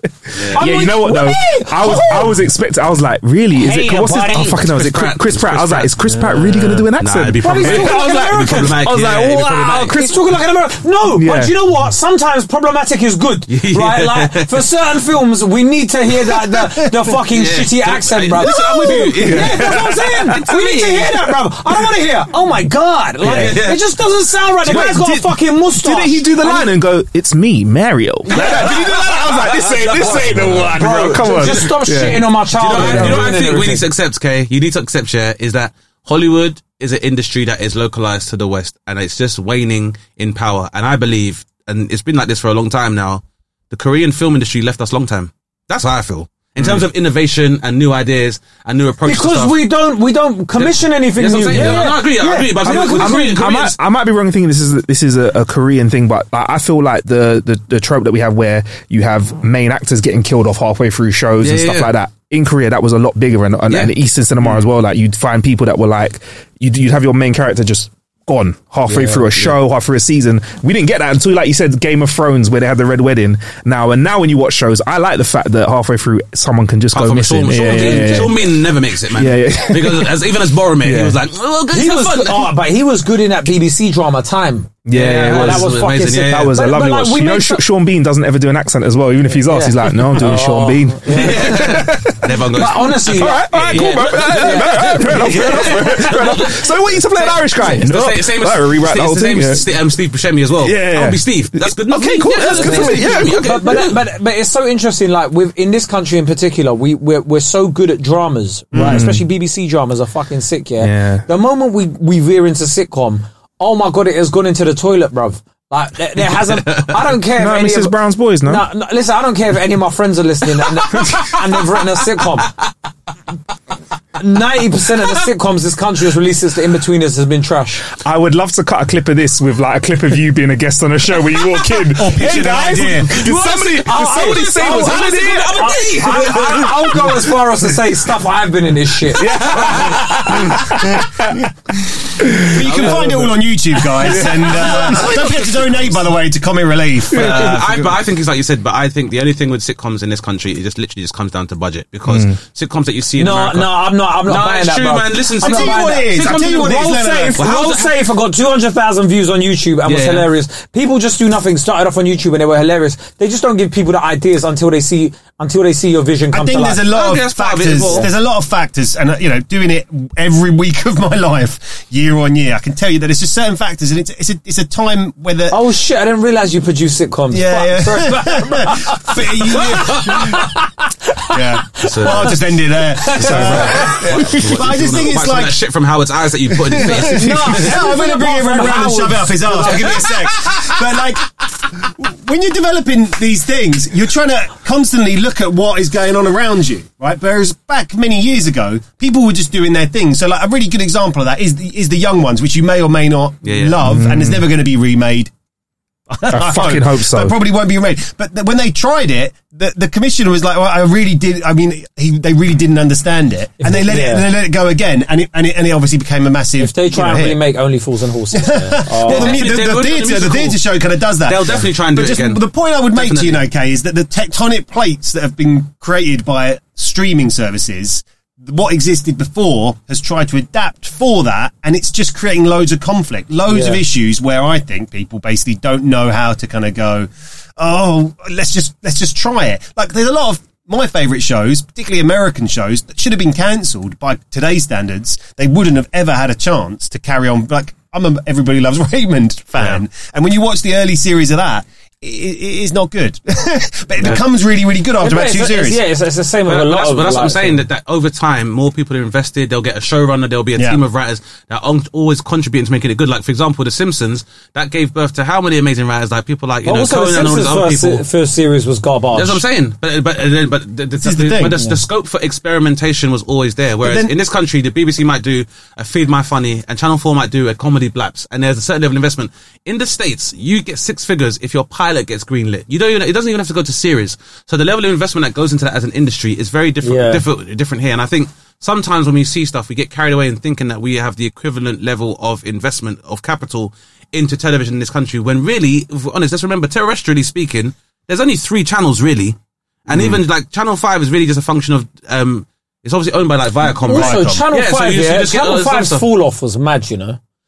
I'm Yeah, you like, Oh, know what though? "Wait, I was I was expecting. I was like, really? Is Hey, it? What's his, buddy. oh fucking hell! Is it Chris, Chris Chris Pratt? I was Pratt. like, is Chris Pratt really going to do an accent? it'd be But he's problematic. talking like I was like, it'd an be problematic, American. I was yeah, it'd be like, wow, problematic. Chris talking like an American. No, Yeah. but you know what? Sometimes problematic is good, right? Like for certain films, we need to hear that the, the fucking Yeah. shitty accent, bro. Listen, I'm with you. Yeah, that's what I'm saying. we need to hear that, bro. I don't want to hear. Oh my god, like Yeah. it just doesn't sound right. The guy's got a fucking mustache. Didn't he do the line and go, "It's me, Mario"? Like that. Did he do that? I was like, "This ain't, this ain't the one, bro. Come on, Just stop Yeah. shitting on my Do you know, childhood. what I- do you know what I and think we need everything. to accept, Kay? You need to accept, yeah, is that Hollywood is an industry that is localized to the West and it's just waning in power. And I believe, and it's been like this for a long time now, the Korean film industry left us long time. That's how I feel. In terms of innovation and new ideas and new approaches. to because stuff. we don't we don't commission anything Yes, I'm new. saying, no, no, I agree, I agree, but I'm saying with I the might, Korean- I, might, Koreans- I might be wrong in thinking this is this is a, a Korean thing, but I, I feel like the, the the trope that we have where you have main actors getting killed off halfway through shows and Yeah, yeah, stuff yeah. like that. In Korea, that was a lot bigger, and, and, Yeah. and Eastern cinema as well. Like you'd find people that were like you'd, you'd have your main character just gone halfway through a show, halfway through a season. We didn't get that until, like you said, Game of Thrones, where they had the red wedding. Now and now, when you watch shows, I like the fact that halfway through someone can just Apart go from missing. Sean, Sean, Yeah, yeah, Bean- yeah, yeah. Sean Bean never makes it, man. Yeah, yeah. Because as, even as Boromir, he Yeah. was like, well, good, He have was fun. good, oh, but he was good in that BBC drama time. Yeah, yeah, it that was was, fucking amazing, sick. yeah. That was a But- lovely but, like, watch. we You know, make Sh- some- Sean Bean doesn't ever do an accent as well. Even if he's asked, he's like, "No, I'm doing Oh. Sean Bean." And everyone goes, But honestly, All right, all right, cool, Yeah. bro. Fair enough, fair enough, fair enough. So, what you to play an Irish guy? It's the No, same, same as I rewrite it's the whole the thing. same yeah. as St- um, Steve Buscemi as well. Yeah, yeah, I'll be yeah. Steve. That's good. enough Okay, cool. That's good for me. Yeah, cool. Okay. but but, but but it's so interesting. Like with in this country in particular, we we're, we're so good at dramas, right? Especially BBC dramas are fucking sick. Yeah? Mm. Yeah. The moment we we veer into sitcom, oh my god, it has gone into the toilet, bruv. Like there, there hasn't. I don't care. No, if any Mrs. Of, Brown's Boys, no? no, no. Listen, I don't care if any of my friends are listening and, and they've written a sitcom. Ninety percent of the sitcoms this country has released since the In Betweeners has been trash. I would love to cut a clip of this with like a clip of you being a guest on a show where you walk in. Or pitch an idea. Did somebody, did somebody say I what's was happening listening here? the other day. I, will go as far as to say stuff I've been in this shit. But you can find it all on YouTube, guys. And uh, don't forget to donate, by the way, to Comic Relief. Uh, I, but I think it's like you said. But I think the only thing with sitcoms in this country, it just literally just comes down to budget because Hmm. sitcoms that you see in No, America, no, I'm not. I'm No, not buying it's that, true, bro. man. Listen, I'm I'll not tell you buying what that. it is. I'll Sitcoms tell you what it is. Roll No, no, no. Safe. Well, Roll how's that- Safe. I got 200,000 views on YouTube and was Yeah, yeah. hilarious. People just do nothing. Started off on YouTube and they were hilarious. They just don't give people the ideas until they see until they see your vision come I think to there's a life. Oh, I lot think of that's part of it as factors. well. There's a lot of factors, and uh, you know, doing it every week of my life, year on year, I can tell you that it's just certain factors, and it's it's a, it's a time whether Oh shit! I didn't realize you produce sitcoms. Yeah, Fuck, yeah. sorry about that, bro. But you yeah. well, I'll just end it there. but I just think it's Some of like. that shit from Howard's eyes that you put in his face. no, no, I'm gonna bring it right around and shove it up his ass. But give me a sec. But like, when you're developing these things, you're trying to constantly look at what is going on around you, right? Whereas back many years ago, people were just doing their thing. So like, a really good example of that is the, is the young ones, which you may or may not Yeah, yeah. love, and is never going to be remade. I fucking hope so. But probably won't be remade. But th- when they tried it, the, the commissioner was like, "Well, I really did. I mean, he, they really didn't understand it, and they let it, Yeah. they let it go again, and it, and it, and it obviously became a massive. If they try you know, and hit. remake Only Fools and Horses, yeah. Oh. Well, the, Definitely, the- they the would, the theatre, the musical. theatre show kind of does that. They'll definitely try and but do it just, again. The point I would make to you, Definitely. okay, is that the tectonic plates that have been created by streaming services, what existed before has tried to adapt for that, and it's just creating loads of conflict, loads Yeah. of issues where I think people basically don't know how to kind of go, oh, let's just let's just try it. Like there's a lot of my favourite shows, particularly American shows, that should have been cancelled by today's standards. They wouldn't have ever had a chance to carry on. Like I'm a Everybody Loves Raymond fan, and when you watch the early series of that, it, it is not good, but it becomes really really good after about It's- two it's- series. Yeah, it's, it's the same with a But lot that's, of. but that's what I'm like, saying. That, that over time, more people are invested. They'll get a showrunner. There'll be a Yeah. team of writers that are always contributing to making it good. Like for example, The Simpsons that gave birth to how many amazing writers? Like people like you But know also, the Conan and all these Simpsons uh, other first, people. first series was garbage. That's what I'm saying. But but and then- but the, the, is the the- thing. but the, the scope for experimentation was always there. Whereas then- in this country, the BBC might do a Feed My Funny, and Channel Four might do a Comedy Blaps, and there's a certain level of investment. In the states, you get six figures if your pilot gets greenlit. You don't even it doesn't even have to go to series. So the level of investment that goes into that as an industry is very different Yeah. different different here. And I think. Sometimes when we see stuff, we get carried away in thinking that we have the equivalent level of investment of capital into television in this country. When really, if we're honest, let's remember, terrestrially speaking, there's only three channels really. And even like Channel Five is really just a function of um, it's obviously owned by like Viacom. Also, Viacom. Channel Yeah, so 5, you- you yeah, just get all Channel this other 5's stuff. fall off was mad, you know.